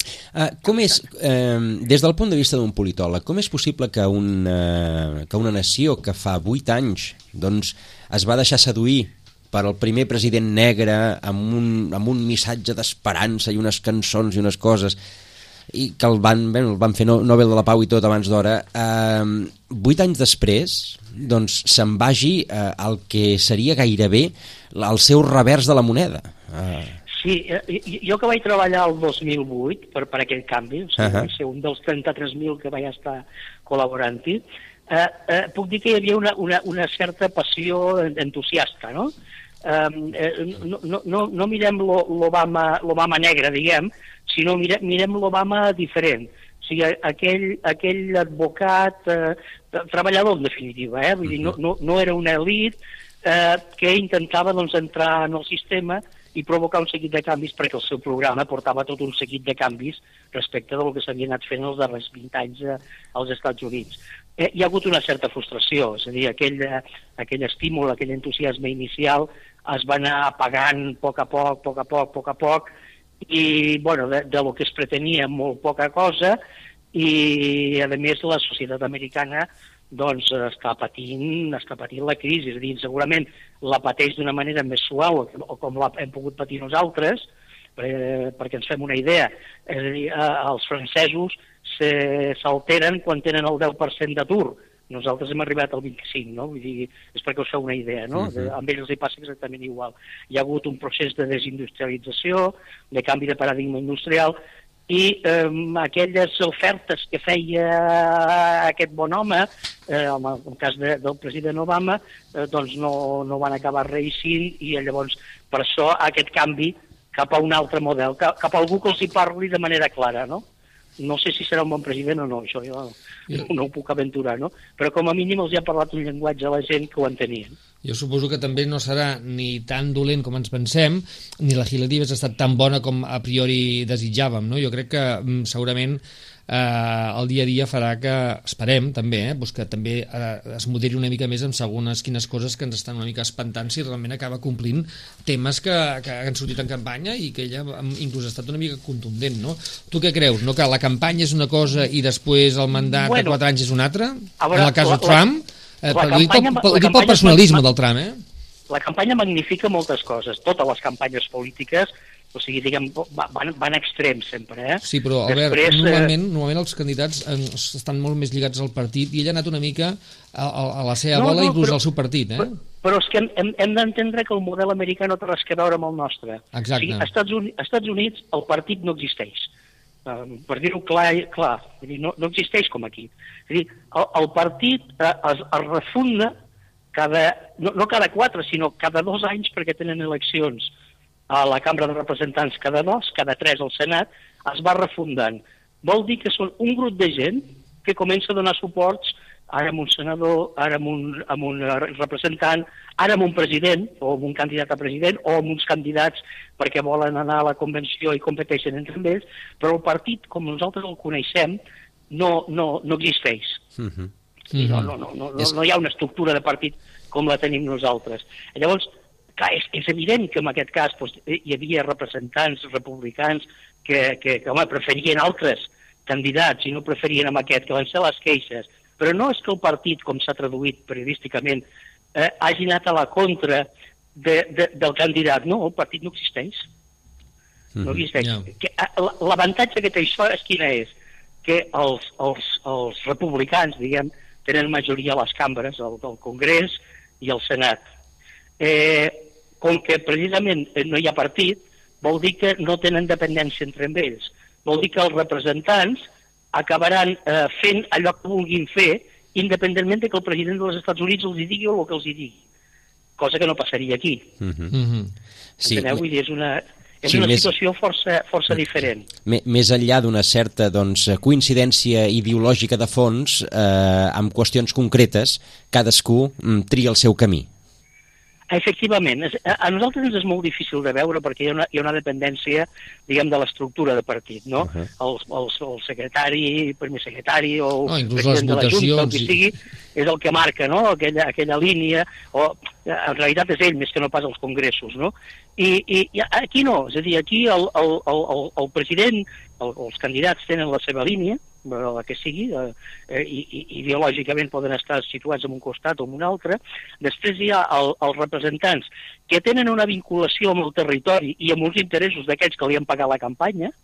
Uh, com és, eh, des del punt de vista d'un politòleg, com és possible que una, que una nació que fa vuit anys doncs, es va deixar seduir per al primer president negre amb un, amb un missatge d'esperança i unes cançons i unes coses i que el van, bé, el van fer Nobel de la Pau i tot abans d'hora eh, vuit anys després doncs se'n vagi eh, el que seria gairebé el seu revers de la moneda eh. Sí, eh, jo que vaig treballar el 2008 per, per aquest canvi, o sigui, uh -huh. ser un dels 33.000 que vaig estar col·laborant-hi, eh, eh, puc dir que hi havia una, una, una certa passió entusiasta, no? Eh, no, no, no, mirem l'Obama negre, diguem, sinó mirem, mirem l'Obama diferent. O sigui, aquell, aquell advocat, eh, treballador en definitiva, eh? Vull dir, no, no, no era una elit eh, que intentava doncs, entrar en el sistema i provocar un seguit de canvis perquè el seu programa portava tot un seguit de canvis respecte del que s'havia anat fent els darrers 20 anys eh, als Estats Units eh, hi ha hagut una certa frustració, és a dir, aquell, aquell estímul, aquell entusiasme inicial es va anar apagant a poc a poc, a poc a poc, a poc a poc, i bueno, de, de lo que es pretenia molt poca cosa, i a més la societat americana doncs està patint, està patint la crisi, és a dir, segurament la pateix d'una manera més suau o com la hem pogut patir nosaltres, eh, perquè ens fem una idea, és a dir, eh, els francesos s'alteren quan tenen el 10% d'atur. Nosaltres hem arribat al 25, no? Vull dir, és perquè us feu una idea, no? Uh -huh. Amb ells hi passa exactament igual. Hi ha hagut un procés de desindustrialització, de canvi de paradigma industrial, i eh, aquelles ofertes que feia aquest bon home, eh, en el cas de, del president Obama, eh, doncs no, no van acabar reeixint i llavors per això aquest canvi cap a un altre model, cap, cap a algú que els hi parli de manera clara, no? No sé si serà un bon president o no, això jo no, no ho puc aventurar, no? Però com a mínim els hi ha parlat un llenguatge a la gent que ho entenien. Jo suposo que també no serà ni tan dolent com ens pensem, ni la Hillary ha estat tan bona com a priori desitjàvem, no? Jo crec que mm, segurament eh, el dia a dia farà que, esperem també, eh, doncs que també eh, es moderi una mica més en segones quines coses que ens estan una mica espantant si realment acaba complint temes que, que han sortit en campanya i que ella inclús ha estat una mica contundent, no? Tu què creus? No? Que la campanya és una cosa i després el mandat bueno, de 4 anys és una altra? Veure, en el cas de Trump? La, eh, la, la, campanya, pel, pel, pel personalisme del Trump, eh? La campanya magnifica moltes coses. Totes les campanyes polítiques o sigui, diguem, van, van extrems sempre, eh? Sí, però, Albert, Després, normalment, eh... normalment els candidats estan molt més lligats al partit i ell ha anat una mica a, a, la seva no, bola, no, inclús però, al seu partit, eh? Però, però és que hem, hem, hem d'entendre que el model americà no té res a veure amb el nostre. Exacte. O sigui, als Estats, Units, als Estats Units el partit no existeix. Um, per dir-ho clar, clar dir, no, no existeix com aquí. És dir, el, el partit uh, es, es refunda cada, no, no cada quatre, sinó cada dos anys perquè tenen eleccions a la Cambra de Representants cada dos, cada tres al Senat, es va refundant. Vol dir que són un grup de gent que comença a donar suports ara amb un senador, ara amb un, amb un representant, ara amb un president, o amb un candidat a president, o amb uns candidats perquè volen anar a la convenció i competeixen entre ells, però el partit, com nosaltres el coneixem, no, no, no existeix. Uh -huh. no, no, no, no, no, no hi ha una estructura de partit com la tenim nosaltres. Llavors, Clar, és, és evident que en aquest cas doncs, hi havia representants republicans que, que, que home, preferien altres candidats i no preferien amb aquest, que van ser les queixes. Però no és que el partit, com s'ha traduït periodísticament, eh, hagi anat a la contra de, de, del candidat. No, el partit no existeix. No mhm, existeix. Mm -hmm. L'avantatge que té això és quina és? Que els, els, els republicans, diguem, tenen majoria a les cambres, el del Congrés i el Senat. Eh, com que precisament no hi ha partit, vol dir que no tenen dependència entre ells. Vol dir que els representants acabaran eh, fent allò que vulguin fer, independentment de que el president dels Estats Units els hi digui o el que els hi digui. Cosa que no passaria aquí. Uh -huh. Sí. Enteneu? Vull dir, és una, és sí, una més... situació força, força diferent. Més enllà d'una certa doncs, coincidència ideològica de fons, eh, amb qüestions concretes, cadascú mm, tria el seu camí. Efectivament, a nosaltres ens és molt difícil de veure perquè hi ha una, hi ha una dependència, diguem, de l'estructura de partit, no? Uh -huh. el, el, el secretari, el primer secretari o el no, president de la Junta, el que sigui, és el que marca, no?, aquella, aquella línia, o en realitat és ell més que no pas els congressos, no? I, i, i aquí no, és a dir, aquí el, el, el, el president, el, els candidats tenen la seva línia, la que sigui, eh, eh, i, i ideològicament poden estar situats en un costat o en un altre. Després hi ha el, els representants que tenen una vinculació amb el territori i amb uns interessos d'aquells que li han pagat la campanya,